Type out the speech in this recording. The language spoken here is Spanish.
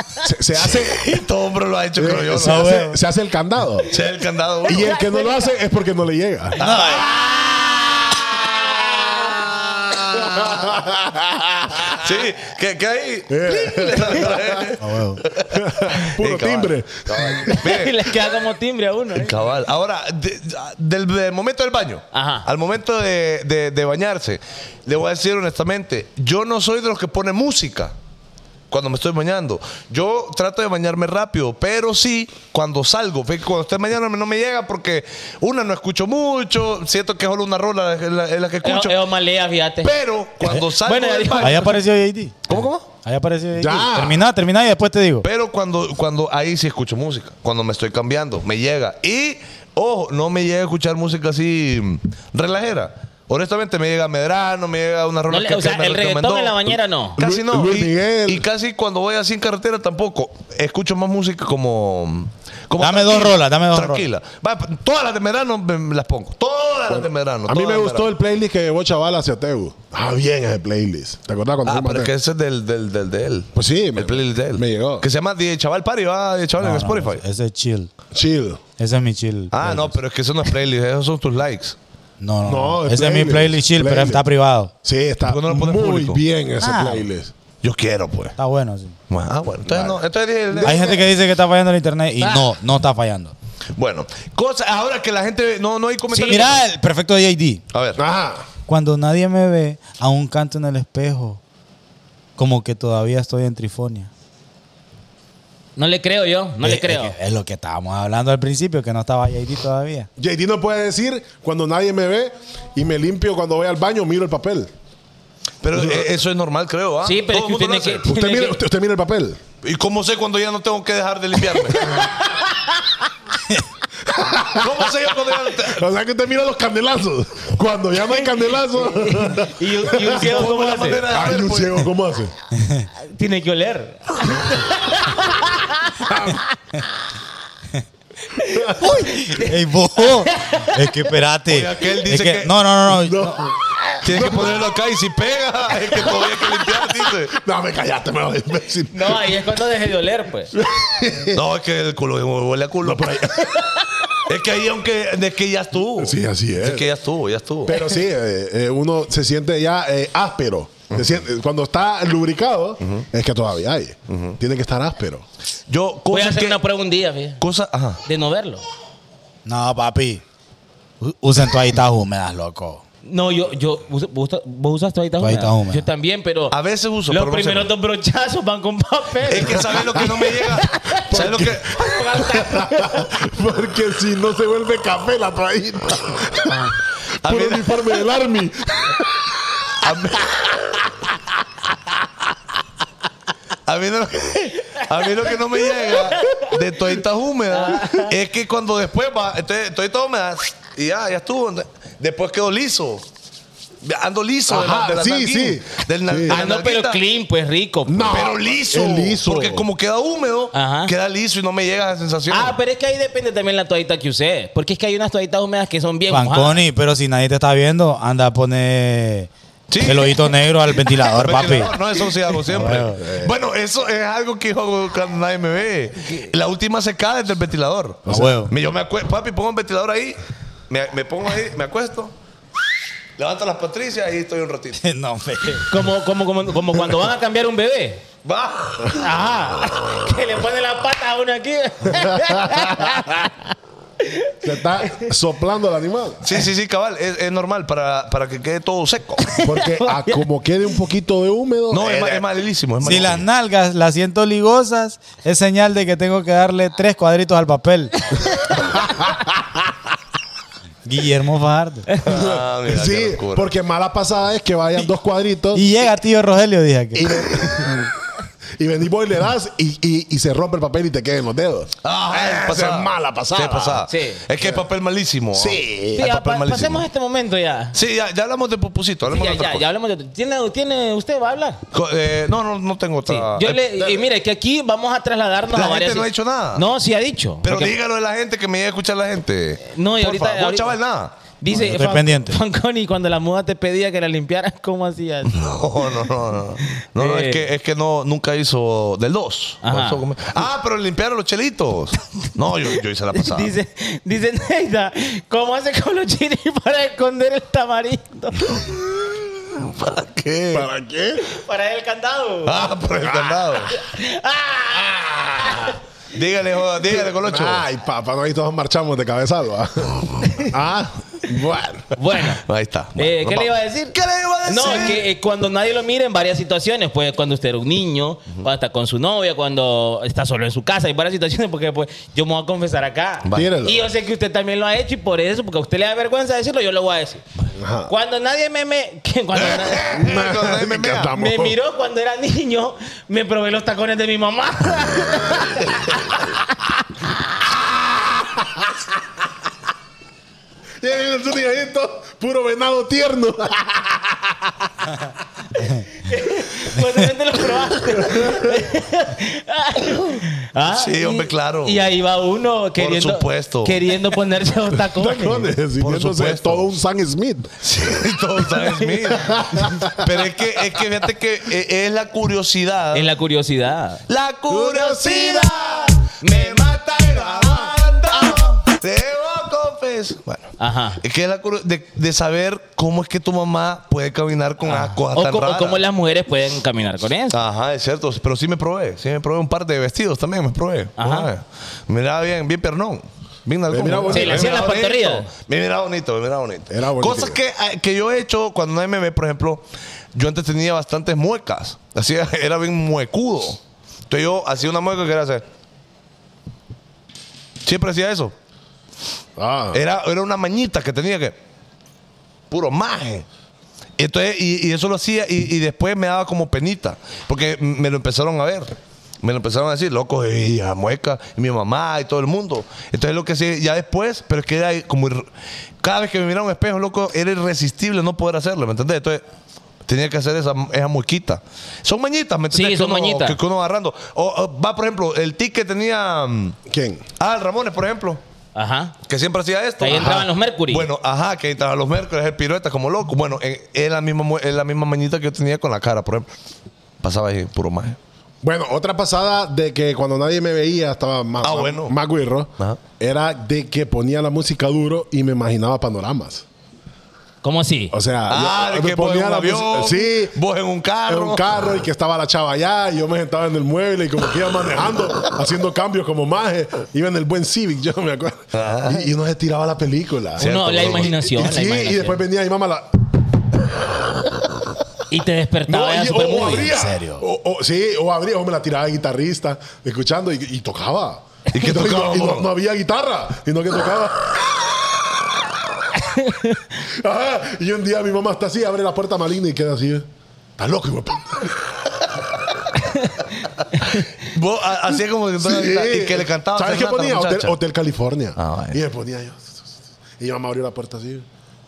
Se, se hace. eh, Todo hombre lo ha hecho, pero yo no. se, Ah, hace bueno. se hace el candado. Ese es el candado. uno. Y el que no lo hace es porque no le llega. Ah, Sí, que, que ahí. Pling. A huevo. Ah, Puro Eh, cabal, timbre. cabal. Y Ve, le queda como timbre a uno. ¿eh? cabal. Ahora, de- del, del momento del baño Ajá. al momento de, de- de bañarse, le voy a decir honestamente: yo no soy de los que pone música. cuando me estoy bañando. Yo trato de bañarme rápido, pero sí cuando salgo. Ve, Cuando estoy bañándome no me llega porque, una, no escucho mucho, siento que solo una rola es la, es la Eh, que escucho. Es malea, fíjate. Pero cuando salgo Bueno, del adiós. baño- Ahí apareció JD. ¿Cómo, cómo? Ahí apareció JD. Ya. Termina, termina y después te digo. Pero cuando, cuando ahí sí escucho música, cuando me estoy cambiando, me llega. Y, ojo, no me llega a escuchar música así mm, relajera. Honestamente, me llega Medrano, me llega una rola No le- que, o que sea, me el reggaetón recomendó. en la bañera no. Casi Lu- no. Luis y, Miguel. y casi cuando voy así en carretera tampoco. Escucho más música como. como Dame dos tranquila, rolas, dame dos Tranquila. Va, todas las de Medrano me- me las pongo. Todas las de Medrano. A mí todas me las de gustó Medrano. el playlist que llevó Chaval hacia Teu. Ah, bien ese playlist. ¿Te acordás cuando Ah, fuimos a pero es Teu? que ese es del, del, del de él. Pues sí, me- El playlist de él. me llegó. Que se llama Die Chaval Party, va Die Chaval No, en no, Spotify. ese es chill. Chill. Ese es mi chill. Ah, playlist. no, pero es que eso no es playlist, esos son tus likes. No, no. No, no. es Ese es mi playlist, playlist chill, pero playlist. está privado. Sí, está ¿Por qué no lo pones muy público? bien ese Ah. playlist. Yo quiero, pues. Está bueno, sí. Ah, bueno. Entonces, no, entonces dije, Hay gente que dice que está fallando el internet y no, no está fallando. Bueno, cosa, ahora que la gente. No, no hay comentarios. Mira el perfecto de JD. A ver. Ajá. Cuando nadie me ve, aún canto en el espejo. Como que todavía estoy en trifonia. No le creo yo, no Es- le creo. Es, que- es lo que estábamos hablando al principio, que no estaba JD todavía. JD no puede decir cuando nadie me ve y me limpio cuando voy al baño, miro el papel. Pero eh, eso es normal, creo. ¿ah? Sí, pero Todo es que el mundo tiene lo que- Usted mira, usted, usted mira el papel. hace. ¿Y cómo sé cuando ya no tengo que dejar de limpiarme? ¿Cómo sé yo cuando ya no te- O sea que usted mira los candelazos. Cuando ya no hay candelazos. ¿Y, un- y un ciego cómo lo la hace? manera de Ay, hacer, un pues? ciego, ¿cómo hace? Tiene que oler. ¡Ey, vos! Es que espérate. Oye, aquel dice Es que- que- No, no, no. no, no. Tienes que ponerlo acá y si pega, es que todavía hay que limpiar, dice. No, me callaste, me voy imbécil. No, ahí es cuando deje de oler, pues. No, es que el culo huele a culo. es que ahí, aunque. Es que ya estuvo. Sí, así es. Es que ya estuvo, ya estuvo. Pero sí, eh, eh, uno se siente ya eh, áspero. Se siente- cuando está lubricado, es que todavía hay. Tiene que estar áspero. Yo, Voy a cosas hacer que. una prueba un día, fíjate. Cosa, ajá. De no verlo. No, papi. U- Usen toallitas húmedas, loco. No, yo, yo, uso- vos usas- vos usas toallitas Toallitas húmedas. húmedas. Yo también, pero. A veces uso, Los pero no primeros siempre. dos brochazos van con papel. Es que sabes lo que no me llega. ¿Sabes lo que? Porque si no se vuelve café la toallita. A Por mí- uniforme del Army. A mí, a mí no- a mí lo que no me llega de toallitas húmedas es que cuando después va, entonces toallitas húmedas y ya, ya estuvo. Después quedó liso. Ando liso de la- Ajá, de la, sí, nalguín, sí. del na- Sí. de la Ah, no, pero nalguita. clean, pues rico. pues. No, Pero liso, es liso. Porque como queda húmedo, Ajá. queda liso y no me llega esa sensación. Ah, pero es que ahí depende también la toallita que usé. Porque es que hay unas toallitas húmedas que son bien mojadas. Fanconi, pero si nadie te está viendo, anda a poner Sí. el ojito negro al ventilador, papi. Pues No, no, eso sí hago siempre. Ah, eh. bueno, eso es algo que yo hago cuando nadie me ve. La última secada es del ventilador. Ah, A huevo. me- yo me acuesto, papi, pongo el ventilador ahí, me, me pongo ahí, me acuesto, levanto las patricias y estoy un ratito. No, hombre. Como, como, como, como cuando van a cambiar un bebé. Va. Oh. Ajá. Que le ponen la pata a uno aquí. Se está soplando el animal. Sí, sí, sí, cabal, es, es normal para, para que quede todo seco. Porque a como quede un poquito de húmedo. No, es, eh, ma- es malísimo. Es Si malísimo. las nalgas las siento ligosas, es señal de que tengo que darle tres cuadritos al papel. Guillermo Fajardo. Ah, mira, qué sí, locura. porque mala pasada es que vayan dos cuadritos y, Y llega tío Rogelio, dije aquí. venís vos y le das y, y- y se rompe el papel y te queden los dedos. Ah, Esa es pasada. es mala pasada. Sí, es pasada. Sí. Es que es papel malísimo. Sí. Es Tía, papel pa- malísimo. pasemos este momento ya. Sí, ya, ya hablamos de pupusito. Sí, Hablemos ya, de otra ya, cosa. ya hablamos de ¿Tiene, tiene, ¿Usted va a hablar? Co- eh, no, no, no tengo Sí. otra. Yo Eh, le, y mire, que aquí vamos a trasladarnos La a varias. gente no ha dicho nada. No, sí ha dicho. pero Porque dígalo de la gente que me llega a escuchar la gente. No, y Por ahorita- favor, ahorita- chaval, nada. Dice, No, yo estoy Fan- pendiente. Fanconi, cuando la muda te pedía que la limpiaras, ¿cómo hacías? No, no, no, no. No, no, Eh. es que, es que no, nunca hizo del 2. Ajá. Ah, pero limpiaron los chelitos. No, yo, yo hice la pasada. Dice, dice Neida, ¿cómo hace con los chiris para esconder el tamarindo? ¿Para qué? ¿Para qué? Para el candado. Ah, por el candado. ¡Ah! Dígale, joda, dígale, Colocho. Ay, papá, no ahí todos marchamos de cabezal, ¿va? ah, bueno. Bueno. Ahí está. Eh, Bueno, ¿Qué le iba a vamos. decir? ¿Qué le iba a decir? No, que eh, cuando nadie lo mira en varias situaciones, pues cuando usted era un niño, cuando está con su novia, cuando está solo en su casa, hay varias situaciones, porque pues yo me voy a confesar acá. Va. Tírelo. Y yo sé que usted también lo ha hecho y por eso, porque a usted le da vergüenza decirlo, yo lo voy a decir. Ajá. Cuando nadie me, me- que cuando na- Cuando me ¿Qué mea. estamos? me miró cuando era niño, me probé los tacones de mi mamá. Ya viene el Zuni ahí, todo puro venado tierno. Cuando no Pues te los probaste. Ah, Sí, hombre, claro. Y ahí va uno queriendo, supuesto. queriendo ponerse los tacones. Tacones, sintiéndose supuesto. todo un Sam Smith. Sí, todo Sam Smith. Pero es que, es que fíjate que eh, es la curiosidad. En la curiosidad. La curiosidad me mata el Te voy a confesar. Bueno. Ajá. Es que es la curiosidad de, de saber cómo es que tu mamá puede caminar con las cosas Ah. O, Ah, tan co- o raras. cómo las mujeres pueden caminar con eso. Ajá, es cierto. Pero sí me probé. Sí me probé un par de vestidos también. Me probé. Ajá. Una vez. Me miraba bien, bien pernón. Bien nalgón. mira bonito. Sí, le Me hacían miraba las pantorrillas. bonito. Me miraba bonito, me miraba bonito. Era bonito. Cosas que, eh, que yo he hecho cuando nadie me ve, por ejemplo, yo antes tenía bastantes muecas. Así era bien muecudo. Entonces yo hacía una mueca que era hacer. Siempre hacía eso. Ah, Era, era una mañita que tenía que. Puro maje. Entonces, y, y eso lo hacía y, y después me daba como penita. Porque me lo empezaron a ver. Me lo empezaron a decir, loco, y a mueca, y mi mamá y todo el mundo. Entonces lo que sí, ya después, pero es que era como. ir- Cada vez que me miraba un espejo, loco, era irresistible no poder hacerlo, ¿me entendés? Entonces. Tenía que hacer esa, esa muequita. Son mañitas, ¿me entendés? Sí, Que son uno- mañitas. Que, que uno va agarrando. O, o va, por ejemplo, el ticket tenía. mm, ¿quién? Ah, el Ramones, por ejemplo Ajá. que siempre hacía esto. Ahí Ajá. entraban los Mercury. Bueno, ajá, que ahí entraban los Mercury, el pirueta como loco. Bueno, eh, es la misma mu- es la misma mañita que yo tenía con la cara, por ejemplo. Pasaba ahí puro maje. Bueno, otra pasada de que cuando nadie me veía estaba más, Ah, más- bueno. más guirro Ajá. era de que ponía la música duro y me imaginaba panoramas. ¿Cómo así? O sea, Ah, yo- de que me vos en un la avión, música- sí, vos en un carro. en un carro y que estaba la chava allá y yo me sentaba en el mueble y como que iba manejando, haciendo cambios como maje, iba en el buen Civic, yo me acuerdo. Y, y uno se tiraba la película. Sí, Uno, cierto, la bro. imaginación, Y, la sí, y imaginación. después venía mi mamá la... Y te despertaba ya y- super o, movie. abría, en serio. O, o- sí, o abría, o me la tiraba de guitarrista, escuchando y, y tocaba. ¿Y qué no- tocaba, no- vos? no había guitarra, sino que tocaba. Ajá, y un día mi mamá está así, abre la puerta maligna y queda así. ¿eh? Está loco, hijo de puta". Vos ha- hacía como que Sí. y que le cantaba. ¿Sabes qué serenata a la ponía? Hotel, muchacha. Hotel California. Ah, vaya. Y me ponía yo. Y mi mamá abrió la puerta así.